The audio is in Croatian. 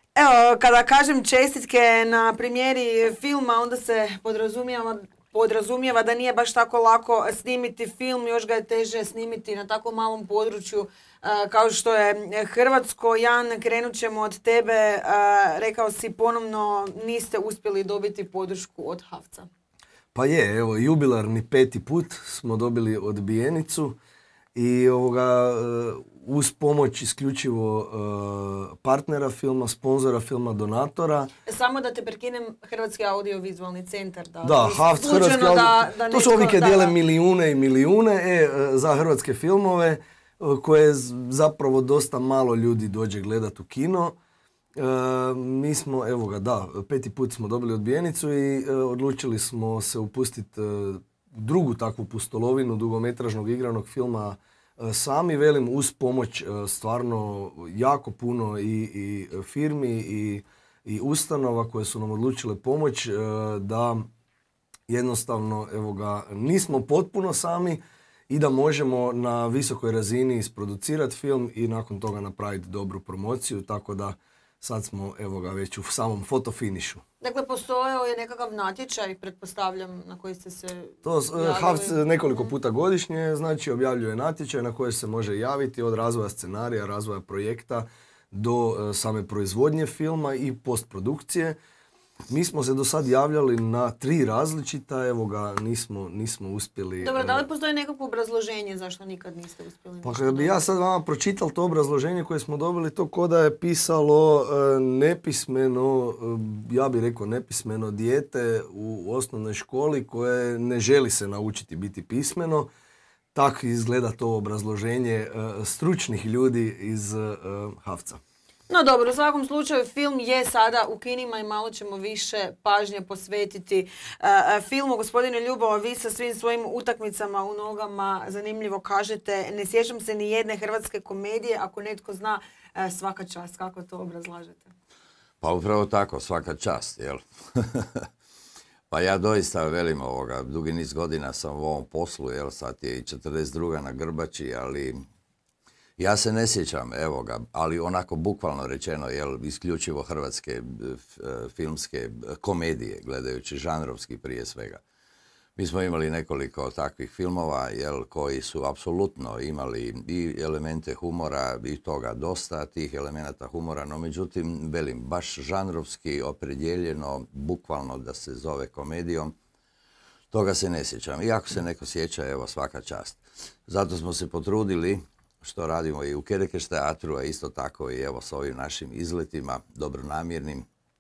Evo, kada kažem čestitke na premijeri filma, onda se podrazumijeva, podrazumijeva da nije baš tako lako snimiti film, još ga je teže snimiti na tako malom području e, kao što je Hrvatsko. Jan, krenut ćemo od tebe. E, rekao si ponovno niste uspjeli dobiti podršku od Havca. Pa je, evo, jubilarni peti put smo dobili odbijenicu i ovoga, uz pomoć isključivo uh, partnera filma, sponzora filma, donatora. Samo da te prekinem, Hrvatski audiovizualni centar. Da, da Hrvatski audio... To su ovike dijele milijune i milijune e, uh, za hrvatske filmove koje zapravo dosta malo ljudi dođe gledati u kino. mi smo, evo ga, da, peti put smo dobili odbijenicu i odlučili smo se upustiti drugu takvu pustolovinu dugometražnog igranog filma E, sami velim uz pomoć e, stvarno jako puno i, i firmi i, i ustanova koje su nam odlučile pomoć e, da jednostavno evo ga nismo potpuno sami i da možemo na visokoj razini isproducirati film i nakon toga napraviti dobru promociju tako da sad smo evo ga već u samom fotofinišu. Dakle, postojao je nekakav natječaj, pretpostavljam, na koji ste se To HAVC nekoliko mhm. puta godišnje, znači objavljuje natječaj na koji se može javiti od razvoja scenarija, razvoja projekta do e, same proizvodnje filma i postprodukcije. Mi smo se do sad javljali na tri različita, evo ga, nismo, nismo uspjeli... Dobro, da li e, postoji nekakvo obrazloženje zašto nikad niste uspjeli? Pa kad bi ja sad vama pročital to obrazloženje koje smo dobili, to koda je pisalo e, nepismeno, e, ja bih rekao nepismeno dijete u osnovnoj školi koje ne želi se naučiti biti pismeno. Tak izgleda to obrazloženje stručnih ljudi iz Havca. No dobro, u svakom slučaju film je sada u kinima i malo ćemo više pažnje posvetiti uh, filmu. Gospodine Ljubo, vi sa svim svojim utakmicama u nogama zanimljivo kažete ne sjećam se ni jedne hrvatske komedije, ako netko zna svaka čast. Kako to obrazlažete? Pa upravo tako, svaka čast, jel? pa ja doista velim ovoga, dugi niz godina sam u ovom poslu, jel, sad je i 42. na Grbači, ali ja se ne sjećam, evo ga, ali onako bukvalno rečeno, jel, isključivo hrvatske e, e, filmske komedije, gledajući žanrovski prije svega. Mi smo imali nekoliko takvih filmova, jel, koji su apsolutno imali i elemente humora i toga dosta, tih elemenata humora, no međutim, velim, baš žanrovski opredjeljeno, bukvalno da se zove komedijom, toga se ne sjećam. Iako se neko sjeća, evo, svaka čast. Zato smo se potrudili što radimo i u Kerekeš teatru, a isto tako i evo s ovim našim izletima, dobronamjernim,